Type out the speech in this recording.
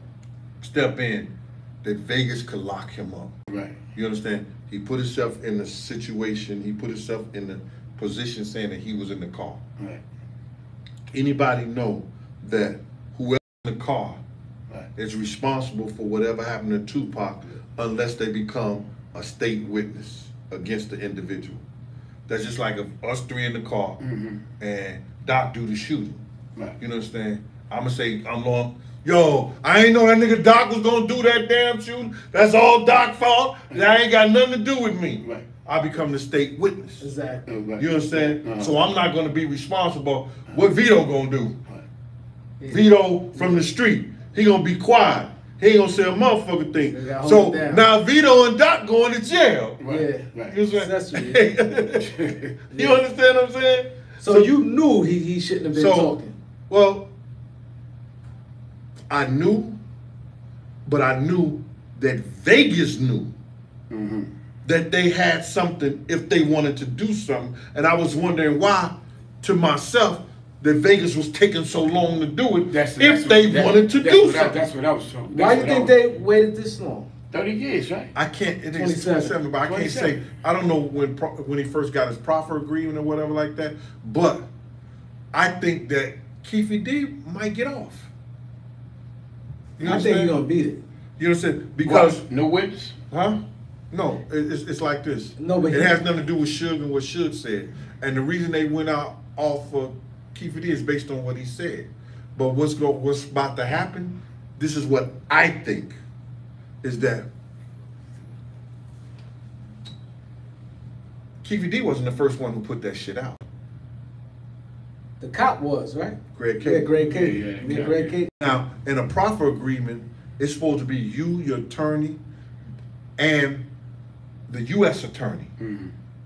step in, that Vegas could lock him up. Right. You understand? He put himself in the situation. He put himself in the position saying that he was in the car. Right. Anybody know that whoever in the car Right. is responsible for whatever happened to Tupac unless they become a state witness against the individual. That's just like if us three in the car Mhm. and Doc do the shooting. Right. You know what I'm saying? I'ma say I'm long. Yo, I ain't know that nigga Doc was gonna do that damn shooting. That's all Doc fault. That ain't got nothing to do with me. Right. I become the state witness. Exactly. Right. You understand? Uh-huh. So I'm not gonna be responsible. What Vito gonna do? Right. Vito from the street. He gonna be quiet. He ain't gonna say a motherfucking thing. So hold it down. now Vito and Doc going to jail. Right. Yeah. Right. You understand? Accessory. you understand what I'm saying? So, you knew he, he shouldn't have been So, talking. well, I knew, but I knew that Vegas knew Mm-hmm. that they had something if they wanted to do something. And I was wondering why, to myself, that Vegas was taking so long to do it That's, if that's they what, wanted to do what I, something. that's what I was talking. Why do you think they waited this long? Thirty years, right? I can't. It is 27. 27, but I can't say. I don't know when when he first got his proffer agreement or whatever like that. But I think that Keefe D might get off. You I think understand? you're gonna beat it. You understand? Because What? no witness. Huh? No, it's, it's like this. No, but it he- has nothing to do with Suge and what Suge said. And the reason they went out off of Keefe D is based on what he said. But what's go, what's about to happen? This is what I think is that Keefe D wasn't the first one who put that shit out. The cop was right. Greg Yeah, Greg K. Yeah, yeah, Yeah, yeah. Greg K. Now, in a proffer agreement, it's supposed to be you, your attorney, and the U.S. attorney. Mm-hmm.